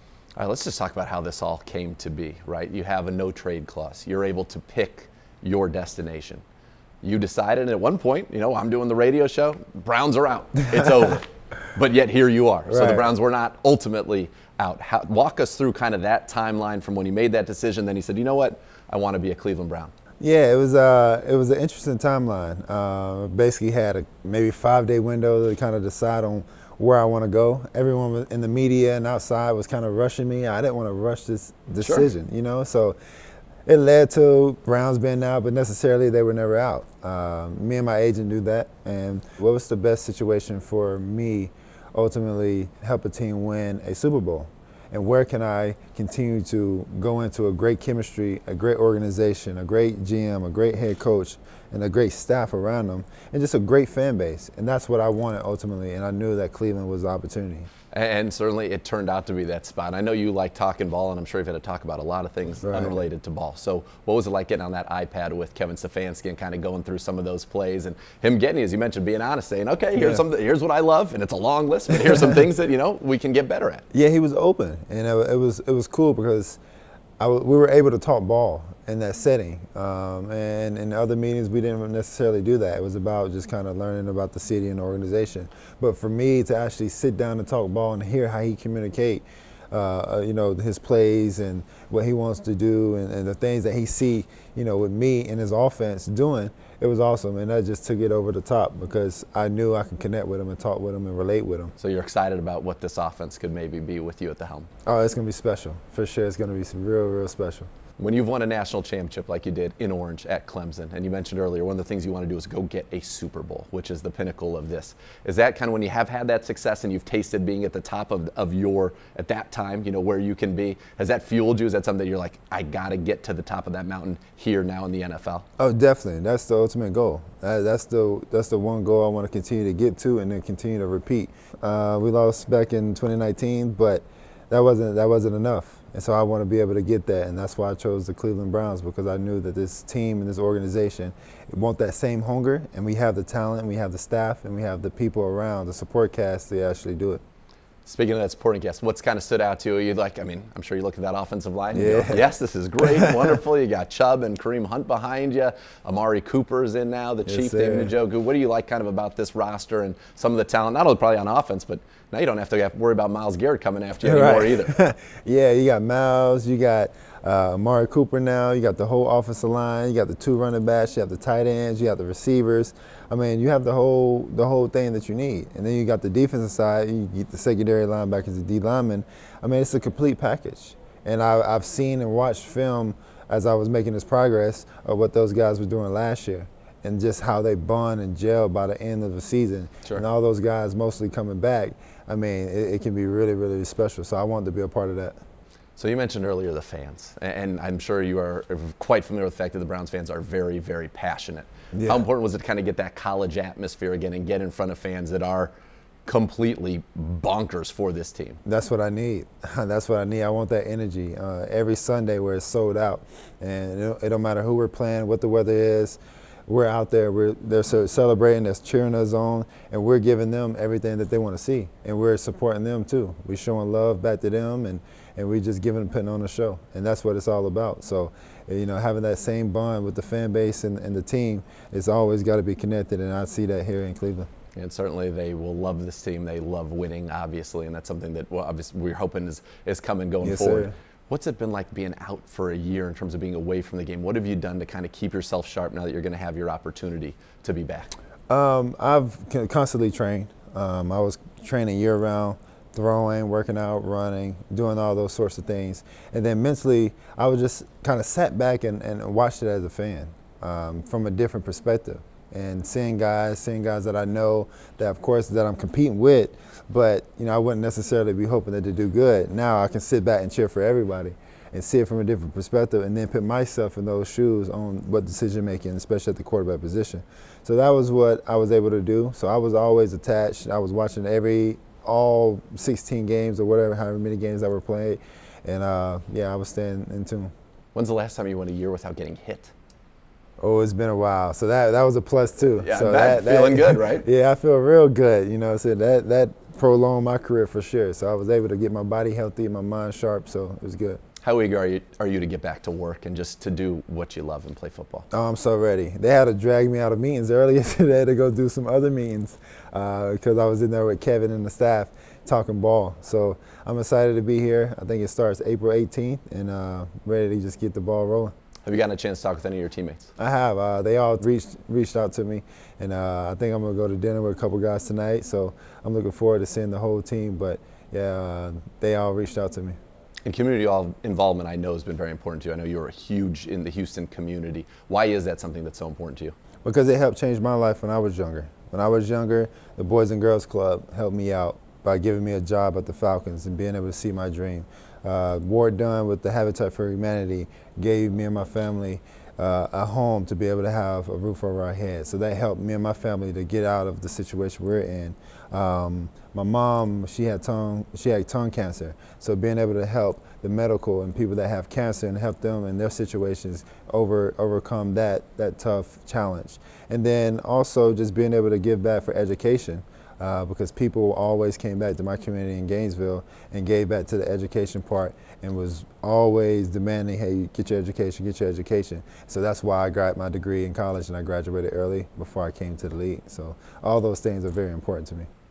All right, let's just talk about how this all came to be, right? You have a no trade clause. You're able to pick your destination. You decided at one point, you know, I'm doing the radio show, Browns are out. It's over. But yet here you are. Right. So the Browns were not ultimately out. How, walk us through kind of that timeline from when you made that decision. Then he said, you know what, I want to be a Cleveland Brown. Yeah, it was uh, it was an interesting timeline. Uh, basically, had a maybe five day window to kind of decide on where I want to go. Everyone in the media and outside was kind of rushing me. I didn't want to rush this decision, sure. you know. So it led to Browns being out, but necessarily they were never out. Um, me and my agent knew that, and what was the best situation for me? Ultimately, help a team win a Super Bowl and where can I continue to go into a great chemistry, a great organization, a great GM, a great head coach, and a great staff around them, and just a great fan base. And that's what I wanted ultimately, and I knew that Cleveland was the opportunity. And certainly it turned out to be that spot. I know you like talking ball, and I'm sure you've had to talk about a lot of things right. unrelated to ball. So, what was it like getting on that iPad with Kevin Stefanski and kind of going through some of those plays and him getting, as you mentioned, being honest, saying, "Okay, here's yeah. some, here's what I love, and it's a long list, but here's some things that you know we can get better at." Yeah, he was open, and it, it was it was cool because we were able to talk ball in that setting. Um, and in other meetings, we didn't necessarily do that. It was about just kind of learning about the city and the organization. But for me to actually sit down and talk ball and hear how he communicate, uh, uh, you know, his plays and what he wants to do and, and, the things that he see, you know, with me and his offense doing, it was awesome. And that just took it over the top because I knew I could connect with him and talk with him and relate with him. So you're excited about what this offense could maybe be with you at the helm? Oh, it's going to be special. For sure, it's going to be real, real special when you've won a national championship like you did in Orange at Clemson, and you mentioned earlier, one of the things you want to do is go get a Super Bowl, which is the pinnacle of this. Is that kind of when you have had that success and you've tasted being at the top of, of your, at that time, you know, where you can be? Has that fueled you? Is that something that you're like, I got to get to the top of that mountain here now in the NFL? Oh, definitely. That's the ultimate goal. That, that's the that's the one goal I want to continue to get to and then continue to repeat. Uh, we lost back in 2019, but that wasn't that wasn't enough. And so I want to be able to get that, and that's why I chose the Cleveland Browns because I knew that this team and this organization want that same hunger, and we have the talent, and we have the staff, and we have the people around, the support cast to actually do it. Speaking of that supporting cast, what's kind of stood out to you? You like, I mean, I'm sure you look at that offensive line. Yeah. Go, yes, this is great, wonderful. You got Chubb and Kareem Hunt behind you. Amari Cooper's in now, the yes, Chief. David Njoku. What do you like kind of about this roster and some of the talent? Not only probably on offense, but now you don't have to have worry about Myles Garrett coming after you anymore either. yeah, you got Myles. you got uh, Amari Cooper now, you got the whole offensive line, you got the two running backs, you have the tight ends, you got the receivers. I mean, you have the whole the whole thing that you need. And then you got the defensive side, you get the secondary linebackers, the D linemen. I mean, it's a complete package. And I, I've seen and watched film as I was making this progress of what those guys were doing last year and just how they bond and gel by the end of the season. Sure. And all those guys mostly coming back. I mean, it, it, can be really, really special. So I wanted to be a part of that. So you mentioned earlier the fans, and I'm sure you are quite familiar with the fact that the Browns fans are very, very passionate. Yeah. How important was it to kind of get that college atmosphere again and get in front of fans that are completely bonkers for this team? That's what I need. That's what I need. I want that energy uh, every Sunday where it's sold out, and it don't, it don't matter who we're playing, what the weather is we're out there, we're they're celebrating, they're cheering us on, and we're giving them everything that they want to see, and we're supporting them too. We're showing love back to them, and and we're just giving them, putting on a show, and that's what it's all about. So, eh, you know, having that same bond with the fan base and, and the team, it's always got to be connected, and I see that here in Cleveland. And certainly they will love this team. They love winning, obviously, and that's something that well, obviously we're hoping is, is coming going yes, forward. Sir. What's it been like being out for a year in terms of being away from the game? What have you done to kind of keep yourself sharp now that you're going to have your opportunity to be back? Um, I've constantly trained. Um, I was training year round, throwing, working out, running, doing all those sorts of things. And then mentally, I was just kind of sat back and, and watched it as a fan um, from a different perspective and seeing guys, seeing guys that I know that, of course, that I'm competing with, but you know, I wouldn't necessarily be hoping that they do good. Now I can sit back and cheer for everybody and see it from a different perspective, and then put myself in those shoes on what decision making, especially at the quarterback position. So that was what I was able to do. So I was always attached. I was watching every all 16 games or whatever, however many games that were played, and uh, yeah, I was staying in tune. When's the last time you went a year without getting hit? Oh, it's been a while. So that that was a plus too. Yeah, so that, that, feeling good, right? Yeah, I feel real good. You know, so that that prolonged my career for sure. So I was able to get my body healthy, and my mind sharp. So it was good. How eager are you, are you to get back to work and just to do what you love and play football? Oh, I'm so ready. They had to drag me out of meetings earlier today to go do some other meetings because uh, I was in there with Kevin and the staff talking ball. So I'm excited to be here. I think it starts April 18th and uh, ready to just get the ball rolling. Have you gotten a chance to talk with any of your teammates? I have. Uh, they all reached reached out to me, and uh, I think I'm gonna go to dinner with a couple guys tonight. So I'm looking forward to seeing the whole team. But yeah, uh, they all reached out to me. And community involvement, I know, has been very important to you. I know you're huge in the Houston community. Why is that something that's so important to you? Because it helped change my life when I was younger. When I was younger, the Boys and Girls Club helped me out by giving me a job at the Falcons and being able to see my dream. Uh, Warrick Dunn with the Habitat for Humanity gave me and my family uh, a home to be able to have a roof over our heads. So that helped me and my family to get out of the situation we're in. Um, my mom, she had tongue, she had tongue cancer. So being able to help the medical and people that have cancer and help them in their situations over overcome that that tough challenge. And then also just being able to give back for education uh, because people always came back to my community in Gainesville and gave back to the education part and was always demanding, hey, get your education, get your education. So that's why I got my degree in college and I graduated early before I came to the league. So all those things are very important to me.